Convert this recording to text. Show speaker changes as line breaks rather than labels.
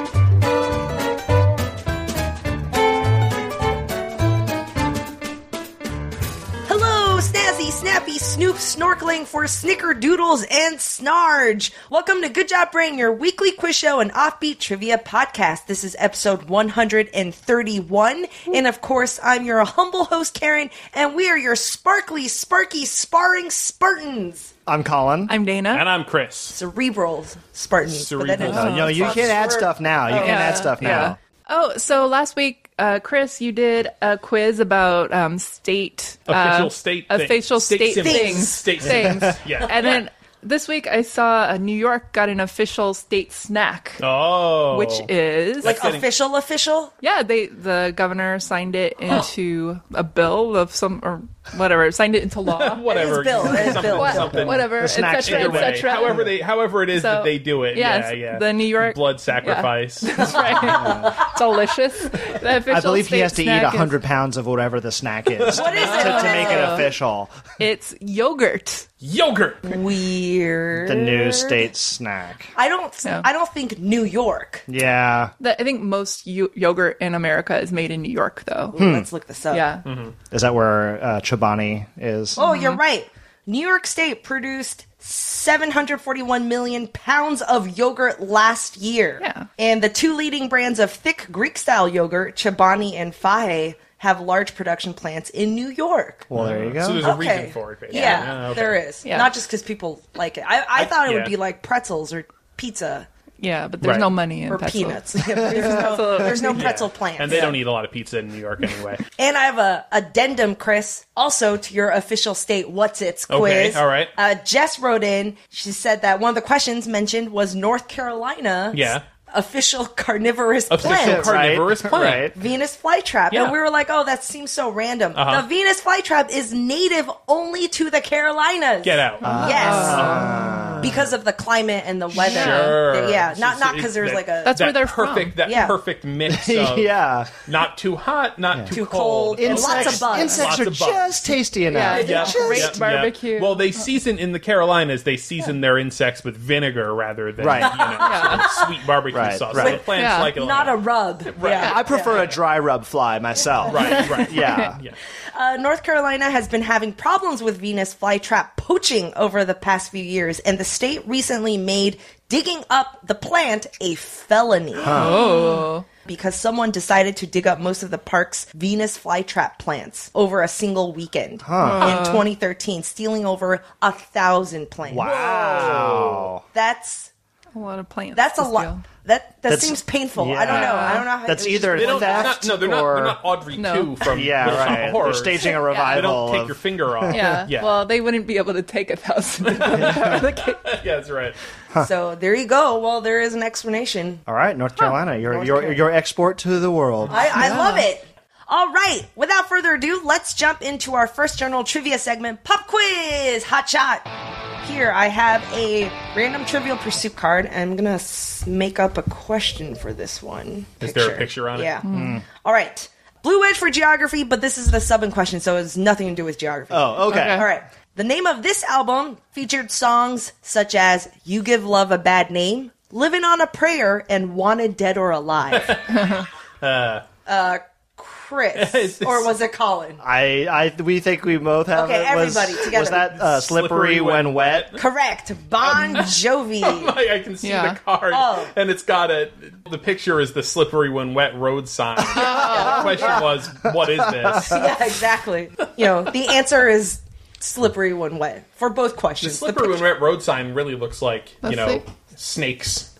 Hello, snazzy, snappy, snoop, snorkeling for snickerdoodles and snarge. Welcome to Good Job Brain, your weekly quiz show and offbeat trivia podcast. This is episode 131. And of course, I'm your humble host, Karen, and we are your sparkly, sparky, sparring Spartans.
I'm Colin.
I'm Dana.
And I'm Chris.
Cerebral Spartans. but that
Cerebral.
is-
Uh, no, you can't add stuff now. You can't add stuff now.
Oh, so last week, uh, Chris, you did a quiz about um, state
Official
uh,
state thing.
official
State
state,
symbols.
things,
State
things.
symbols. Yeah.
And then this week, I saw uh, New York got an official state snack,
Oh.
which is
Like
Kidding.
official, official?
yeah, they the governor signed it into a bill of some or whatever, signed it into law.
whatever.
It is Bill. It is
Something-
Bill.
What-
something.
whatever,
snack
etc.,
Either way,
etc.
however they, however it is
So,
that they do it,
yes,
yeah, yeah.
the New York-
blood sacrifice.
right? Delicious. The official
I believe he
state
has to eat
snack is-
100 pounds of whatever the snack is,
What is
to, to
it?
make it official.
It's yogurt.
Yogurt.
Weird.
The new state snack.
I don't.
No.
I don't think New York.
Yeah.
The, I think most yo- yogurt in America is made in New York, though.
Let's look this up.
Yeah. Mm-hmm.
Is that where uh, Chobani is?
Oh, you're right. New York State produced 741 million pounds of yogurt last year.
Yeah.
And the two leading brands of thick Greek style yogurt, Chobani and Fahe, have large production plants in New York.
Well, there you go.
So there's a reason for it. basically.
Yeah,
okay.
there is.
Yeah.
Not just because people like it. I, I, thought it
yeah.
would be like pretzels or pizza
Yeah, but there's
Right.
no money in
or
pretzel.
peanuts. there's, no, there's no pretzel plants.
And they don't eat a lot of pizza in New York anyway.
And I have a addendum, Chris, also to your official state what's its
Okay,
quiz.
all right.
Uh, Jess wrote in. She said that one of the questions mentioned was North Carolina.
Yeah.
Official carnivorous
Official
plant.
car- Carnivorous
right?
plant.
Right.
Venus flytrap.
Yeah.
And we were like, oh, that seems so random.
Uh-huh.
The Venus flytrap is native only to the Carolinas.
Get out.
Uh-huh.
Yes. because of the climate and the weather.
Sure.
Yeah.
So-
Not
so
not
it-
because there's
that-
like a
That's where
that
they're from.
perfect. That
Yeah.
perfect mix of
yeah.
not too hot, not too,
Too cold. And lots of bugs.
Insects
Lots
are
of bugs.
just tasty enough.
Yeah,
Just-
great barbecue.
Well, they season in the Carolinas. They season their insects with vinegar rather than
Right.
you know, sort of sweet barbecue
Right,
sauce.
right.
So the plants
Yeah.
like it.
not
lot.
a rub. Yeah.
I prefer a dry rub fly myself.
right, right,
Yeah.
yeah.
Uh, North Carolina has been having problems with Venus flytrap poaching over the past few years, and the state recently made digging up the plant a felony
Oh.
because someone decided to dig up most of the park's Venus flytrap plants over a single weekend in 2013, stealing over a thousand plants.
Wow.
That's
A lot of plants.
that's a
to
lot.
steal.
That that
That's-
seems painful. I don't know. I don't know. How
That's
it was
either
They don't.
theft
Not, no, they're not.
or
They're not Audrey
No.
two from Little Shop of
yeah, right. They're
Horrors.
staging a
They
revival.
don't take
of-
your finger off.
Yeah.
yeah.
Well, they wouldn't be able to take a thousand.
yeah, that's right.
just- So there you go. Well, there is an explanation.
All right, North Carolina, your
North
your
Carolina.
your export to the world.
I, I love it. All right. Without further ado, let's jump into our first general trivia segment, pop quiz, hot shot. Here I have a random trivial pursuit card. I'm gonna s- make up a question for this one.
Is there a picture on it?
Yeah. All right. Blue Edge for geography, but this is the sub in question, so it's nothing to do with geography.
oh, okay.
Okay.
All right. The name of this album featured songs such as You Give Love a Bad Name, Living on a Prayer, and Wanted Dead or Alive. uh,
Uh,
Chris.
Is this-
or was it Colin?
I, I we think we both have.
Okay,
it. Was-
everybody, together.
Was that uh, slippery,
Slippery
when
when
wet?
Correct. Bon Jovi.
Like, I can see
Yeah.
the card,
Oh.
and it's got a. The picture is the slippery when wet road sign.
Oh.
the question was, what is this?
yeah, exactly. You know, the answer is slippery when wet for both
The
questions. The
slippery when wet road sign really looks like you
That's
know
like-
snakes.